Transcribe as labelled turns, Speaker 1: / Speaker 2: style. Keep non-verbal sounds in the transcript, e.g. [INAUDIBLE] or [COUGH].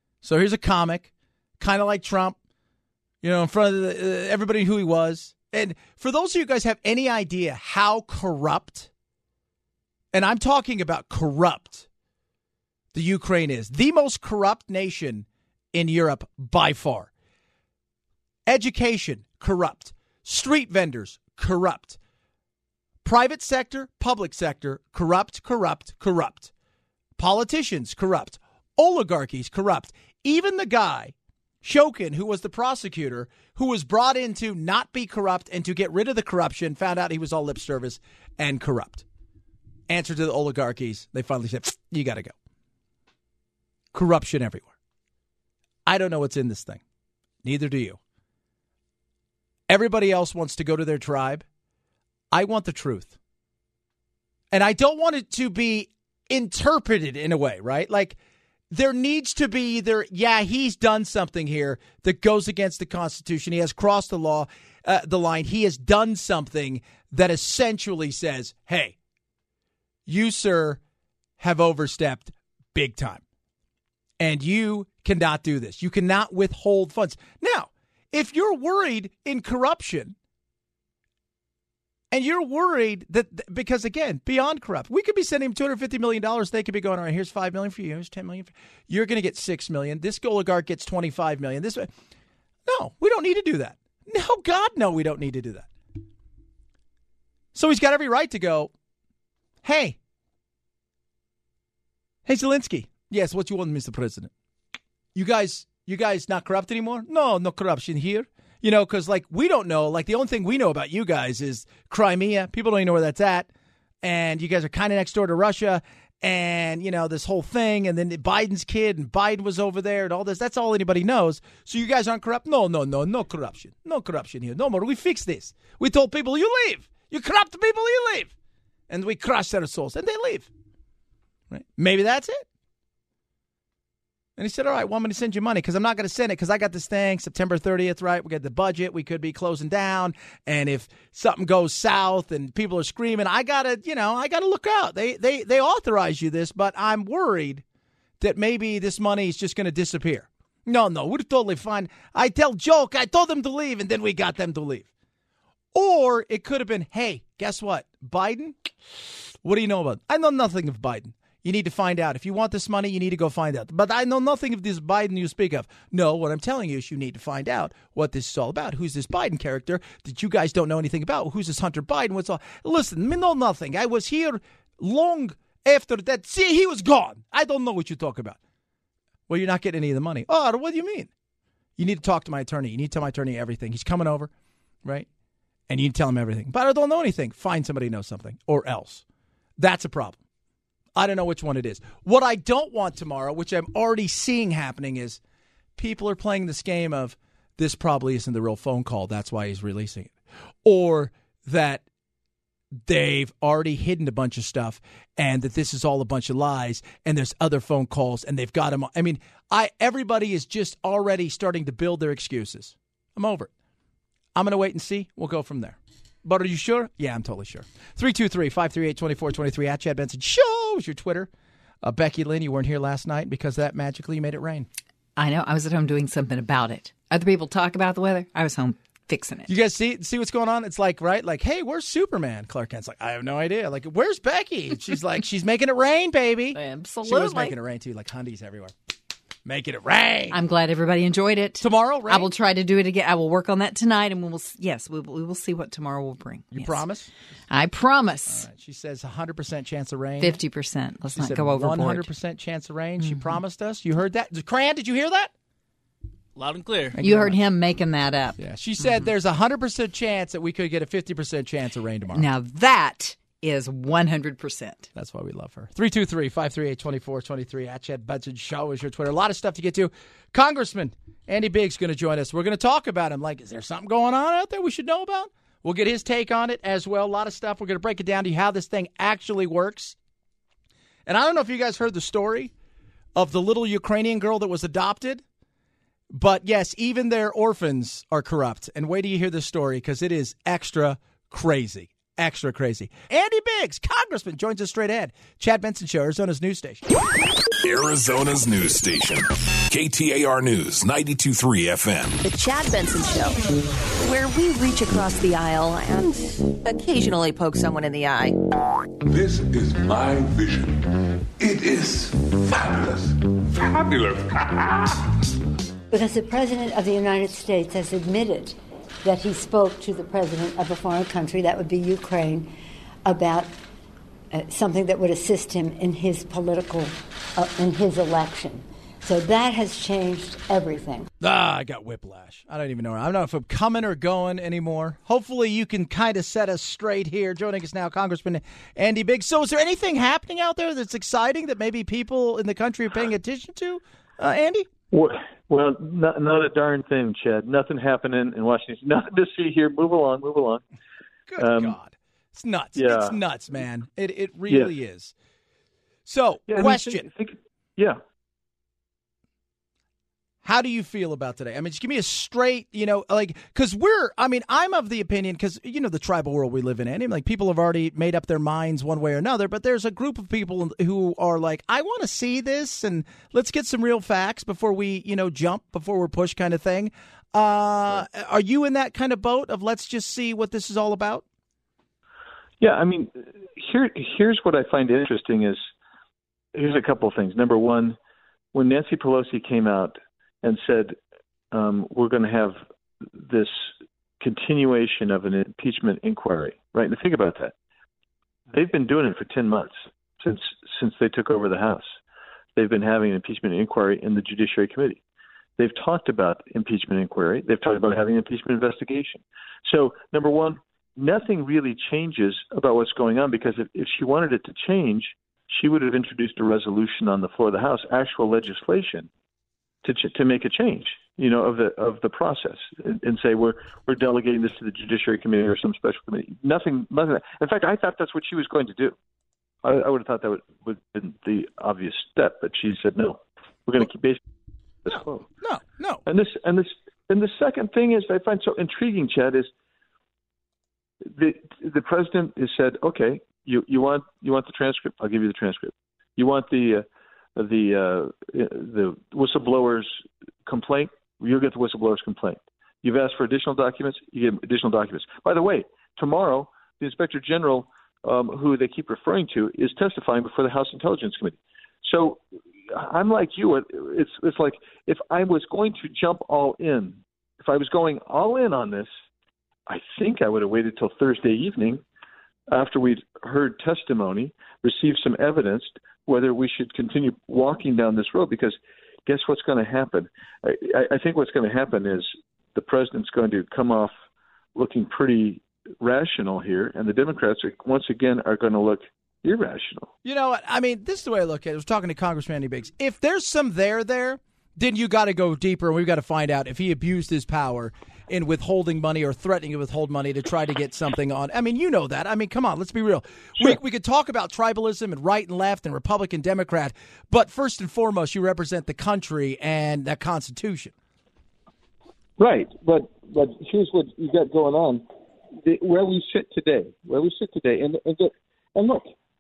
Speaker 1: So here's a comic, kind of like Trump, you know, in front of the, uh, everybody who he was. And for those of you guys have any idea how corrupt, and I'm talking about corrupt, the Ukraine is the most corrupt nation in Europe by far. Education, corrupt. Street vendors, corrupt. Private sector, public sector, corrupt, corrupt, corrupt. Politicians, corrupt. Oligarchies, corrupt. Even the guy, Shokin, who was the prosecutor, who was brought in to not be corrupt and to get rid of the corruption, found out he was all lip service and corrupt. Answer to the oligarchies, they finally said, you got to go. Corruption everywhere. I don't know what's in this thing. Neither do you. Everybody else wants to go to their tribe. I want the truth. And I don't want it to be interpreted in a way, right? Like there needs to be either, yeah, he's done something here that goes against the Constitution. He has crossed the law, uh, the line. He has done something that essentially says, hey, you, sir, have overstepped big time. And you cannot do this. You cannot withhold funds. Now, if you're worried in corruption, and you're worried that because again, beyond corrupt, we could be sending hundred fifty million dollars. They could be going, all right, here's five million for you, here's ten million. For you. You're going to get six million. This oligarch gets twenty five million. This, way, no, we don't need to do that. No, God, no, we don't need to do that. So he's got every right to go. Hey, hey, Zelensky. Yes, what you want, Mr. President? You guys, you guys not corrupt anymore? No, no corruption here. You know, because like we don't know, like the only thing we know about you guys is Crimea. People don't even know where that's at, and you guys are kind of next door to Russia. and you know this whole thing, and then Biden's kid and Biden was over there and all this. That's all anybody knows. So you guys aren't corrupt? No, no, no, no corruption, no corruption here. No more. We fixed this. We told people you leave. You corrupt people, you leave, and we crush their souls, and they leave. Right? Maybe that's it. And he said, All right, I'm going to send you money because I'm not going to send it because I got this thing September 30th, right? We got the budget. We could be closing down. And if something goes south and people are screaming, I got to, you know, I got to look out. They, they, they authorize you this, but I'm worried that maybe this money is just going to disappear. No, no, we're totally fine. I tell joke, I told them to leave, and then we got them to leave. Or it could have been, hey, guess what? Biden, what do you know about? I know nothing of Biden. You need to find out. If you want this money, you need to go find out. But I know nothing of this Biden you speak of. No, what I'm telling you is you need to find out what this is all about. Who's this Biden character that you guys don't know anything about? Who's this Hunter Biden? What's all? Listen, me know nothing. I was here long after that. See, he was gone. I don't know what you talk about. Well, you're not getting any of the money. Oh, what do you mean? You need to talk to my attorney. You need to tell my attorney everything. He's coming over, right? And you need to tell him everything. But I don't know anything. Find somebody who knows something, or else. That's a problem. I don't know which one it is. What I don't want tomorrow, which I'm already seeing happening, is people are playing this game of this probably isn't the real phone call. That's why he's releasing it. Or that they've already hidden a bunch of stuff and that this is all a bunch of lies and there's other phone calls and they've got them. I mean, I everybody is just already starting to build their excuses. I'm over it. I'm going to wait and see. We'll go from there. But are you sure? Yeah, I'm totally sure. 323 538 2423 at Chad Benson. Show is your Twitter. Uh, Becky Lynn, you weren't here last night because that magically made it rain.
Speaker 2: I know. I was at home doing something about it. Other people talk about the weather. I was home fixing it.
Speaker 1: You guys see see what's going on? It's like right, like, hey, where's Superman? Clark Kent's like, I have no idea. Like, where's Becky? She's like, she's making it rain, baby. [LAUGHS]
Speaker 2: Absolutely,
Speaker 1: she was making it rain too, like hundies everywhere making it rain.
Speaker 2: I'm glad everybody enjoyed it.
Speaker 1: Tomorrow, rain?
Speaker 2: I will try to do it again. I will work on that tonight, and we will. Yes, we will, we will see what tomorrow will bring.
Speaker 1: You
Speaker 2: yes.
Speaker 1: promise?
Speaker 2: I promise.
Speaker 1: She says 100 percent chance of rain.
Speaker 2: 50 percent. Let's
Speaker 1: she
Speaker 2: not go overboard.
Speaker 1: 100 percent chance of rain. Mm-hmm. She promised us. You heard that, Cran? Did you hear that?
Speaker 3: Loud and clear.
Speaker 2: Thank you heard much. him making that up.
Speaker 1: Yeah, she said mm-hmm. there's a hundred percent chance that we could get a fifty percent chance of rain tomorrow.
Speaker 2: Now that is 100%.
Speaker 1: That's why we love her. 323 538 2423 at Chad Benson Show is your Twitter. A lot of stuff to get to. Congressman Andy Biggs going to join us. We're going to talk about him. Like, is there something going on out there we should know about? We'll get his take on it as well. A lot of stuff. We're going to break it down to you how this thing actually works. And I don't know if you guys heard the story of the little Ukrainian girl that was adopted. But yes, even their orphans are corrupt. And wait till you hear this story because it is extra crazy extra crazy. Andy Biggs, Congressman, joins us straight ahead. Chad Benson Show, Arizona's news station.
Speaker 4: Arizona's news station. KTAR News, 92.3 FM.
Speaker 5: The Chad Benson Show, where we reach across the aisle and occasionally poke someone in the eye.
Speaker 6: This is my vision. It is fabulous. Fabulous. [LAUGHS]
Speaker 7: because the President of the United States has admitted that he spoke to the president of a foreign country, that would be Ukraine, about uh, something that would assist him in his political, uh, in his election. So that has changed everything.
Speaker 1: Ah, I got whiplash. I don't even know. I don't know if I'm coming or going anymore. Hopefully, you can kind of set us straight here. Joining us now, Congressman Andy Biggs. So, is there anything happening out there that's exciting that maybe people in the country are paying attention to, uh, Andy?
Speaker 8: Well, not, not a darn thing, Chad. Nothing happening in Washington. [LAUGHS] Nothing to see here. Move along. Move along.
Speaker 1: Good um, God, it's nuts. Yeah. It's nuts, man. It it really yes. is. So,
Speaker 8: yeah,
Speaker 1: question.
Speaker 8: I mean, think, think, yeah.
Speaker 1: How do you feel about today? I mean, just give me a straight, you know, like, because we're, I mean, I'm of the opinion, because, you know, the tribal world we live in, and like people have already made up their minds one way or another, but there's a group of people who are like, I want to see this and let's get some real facts before we, you know, jump, before we're pushed kind of thing. Uh, are you in that kind of boat of let's just see what this is all about?
Speaker 8: Yeah, I mean, here, here's what I find interesting is here's a couple of things. Number one, when Nancy Pelosi came out and said, um, we're going to have this continuation of an impeachment inquiry, right? And think about that. They've been doing it for 10 months since since they took over the House. They've been having an impeachment inquiry in the Judiciary Committee. They've talked about impeachment inquiry. They've talked about having an impeachment investigation. So, number one, nothing really changes about what's going on because if, if she wanted it to change, she would have introduced a resolution on the floor of the House, actual legislation, to ch- to make a change, you know, of the of the process, and, and say we're we're delegating this to the Judiciary Committee or some special committee. Nothing, nothing. In fact, I thought that's what she was going to do. I, I would have thought that would would have been the obvious step, but she said no. We're going to keep basically this quo.
Speaker 1: No, no.
Speaker 8: And this and this and the second thing is I find so intriguing, Chad, is the the president has said, okay, you you want you want the transcript? I'll give you the transcript. You want the uh, the uh, the whistleblower's complaint? You'll get the whistleblower's complaint. You've asked for additional documents. You get additional documents. By the way, tomorrow the inspector general, um, who they keep referring to, is testifying before the House Intelligence Committee. So I'm like you. It's it's like if I was going to jump all in, if I was going all in on this, I think I would have waited till Thursday evening after we'd heard testimony, received some evidence, whether we should continue walking down this road. Because guess what's going to happen? I, I think what's going to happen is the president's going to come off looking pretty rational here, and the Democrats are, once again are going to look irrational.
Speaker 1: You know what? I mean, this is the way I look at it. I was talking to Congressman Andy Biggs. If there's some there there, then you got to go deeper, and we've got to find out if he abused his power in withholding money or threatening to withhold money to try to get something on. I mean, you know that. I mean, come on, let's be real. Sure. We, we could talk about tribalism and right and left and Republican, Democrat, but first and foremost, you represent the country and that Constitution.
Speaker 8: Right, but but here's what you got going on. The, where we sit today, where we sit today, and and, the, and look,